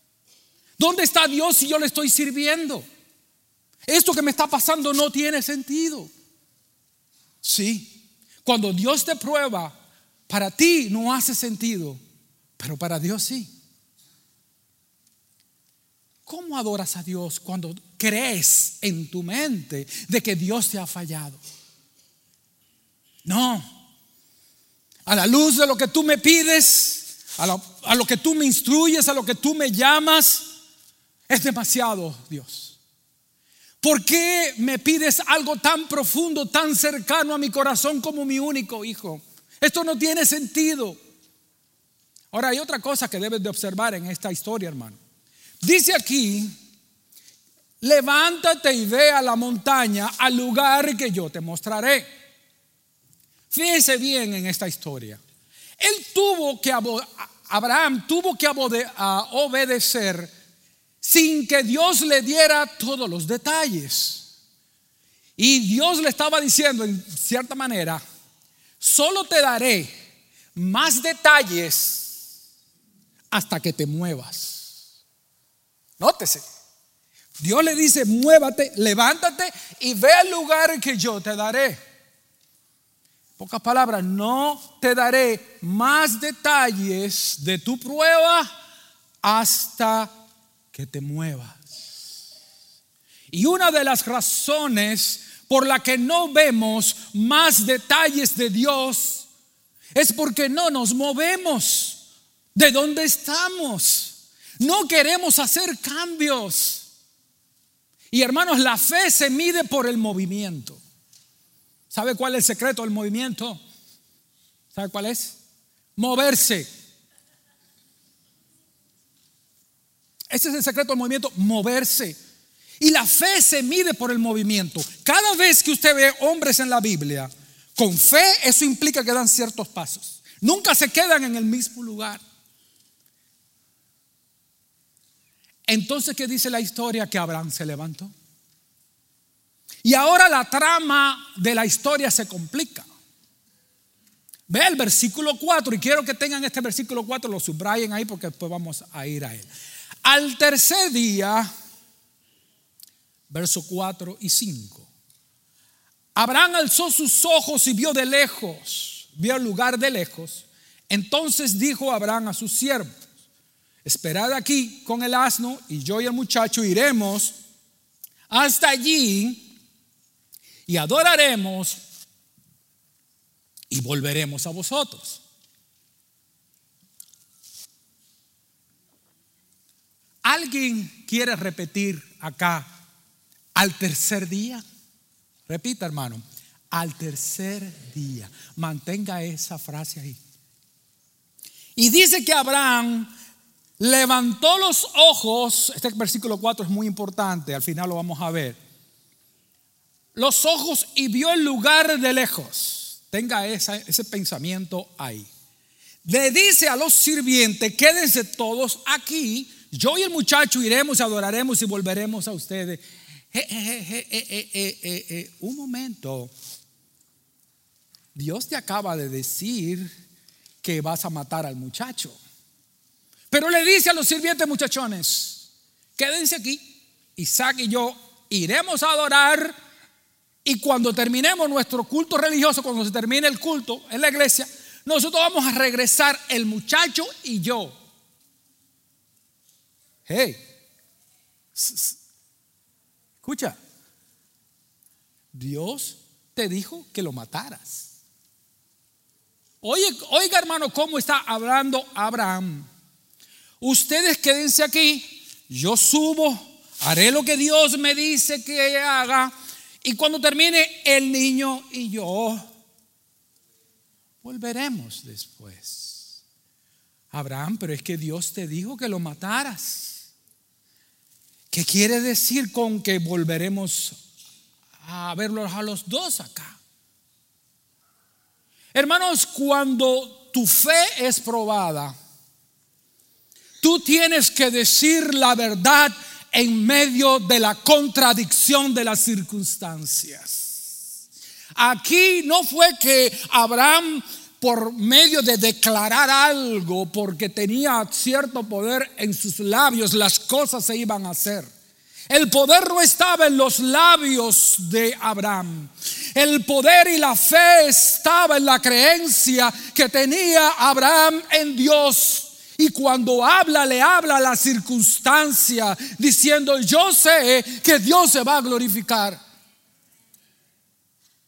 ¿Dónde está Dios si yo le estoy sirviendo? Esto que me está pasando no tiene sentido. Sí, cuando Dios te prueba, para ti no hace sentido, pero para Dios sí. ¿Cómo adoras a Dios cuando crees en tu mente de que Dios te ha fallado? No. A la luz de lo que tú me pides, a lo, que tú me instruyes, a lo que tú me llamas, es demasiado, Dios. ¿Por qué me pides algo tan profundo, tan cercano a mi corazón como mi único hijo? Esto no tiene sentido. Ahora hay otra cosa que debes de observar en esta historia, hermano. Dice aquí, levántate y ve a la montaña, al lugar que yo te mostraré. Fíjese bien en esta historia. Él tuvo que, Abraham tuvo que obedecer sin que Dios le diera todos los detalles. Y Dios le estaba diciendo en cierta manera, solo te daré más detalles hasta que te muevas. Nótese. Dios le dice, muévate, levántate y ve al lugar que yo te daré. Pocas palabras, no te daré más detalles de tu prueba hasta que te muevas. Y una de las razones por la que no vemos más detalles de Dios es porque no nos movemos de donde estamos. No queremos hacer cambios. Y hermanos, la fe se mide por el movimiento. ¿Sabe cuál es el secreto del movimiento? ¿Sabe cuál es? Moverse. Ese es el secreto del movimiento, moverse. Y la fe se mide por el movimiento. Cada vez que usted ve hombres en la Biblia, con fe, eso implica que dan ciertos pasos. Nunca se quedan en el mismo lugar. Entonces, ¿qué dice la historia? Que Abraham se levantó. Y ahora la trama de la historia se complica. Ve el versículo 4 y quiero que tengan este versículo 4, lo subrayen ahí porque después vamos a ir a él. Al tercer día, verso 4 y 5, Abraham alzó sus ojos y vio de lejos, vio el lugar de lejos, Entonces dijo Abraham a sus siervos, esperad aquí con el asno y yo y el muchacho iremos hasta allí y adoraremos y volveremos a vosotros. ¿Alguien quiere repetir acá al tercer día? Repita, hermano, al tercer día. Mantenga esa frase ahí. Y dice que Abraham levantó los ojos, este versículo 4 es muy importante, al final lo vamos a ver. Los ojos y vio el lugar de lejos. Tenga ese pensamiento ahí. Le dice a los sirvientes, quédense todos aquí yo y el muchacho iremos, adoraremos y volveremos a ustedes. un momento. Dios te acaba de decir que vas a matar al muchacho. Pero le dice a los sirvientes muchachones, quédense aquí. Isaac y yo iremos a adorar y cuando terminemos nuestro culto religioso, cuando se termine el culto en la iglesia, nosotros vamos a regresar el muchacho y yo Hey, escucha, Dios te dijo que lo mataras. Oye, oiga hermano, ¿cómo está hablando Abraham? Ustedes quédense aquí, yo subo, haré lo que Dios me dice que haga, y cuando termine el niño y yo, volveremos después. Abraham, pero es que Dios te dijo que lo mataras. ¿Qué quiere decir con que volveremos a verlos a los dos acá? Hermanos, cuando tu fe es probada, tú tienes que decir la verdad en medio de la contradicción de las circunstancias. Aquí no fue que Abraham por medio de declarar algo, porque tenía cierto poder en sus labios, las cosas se iban a hacer. El poder no estaba en los labios de Abraham. El poder y la fe estaba en la creencia que tenía Abraham en Dios. Y cuando habla, le habla a la circunstancia, diciendo, yo sé que Dios se va a glorificar.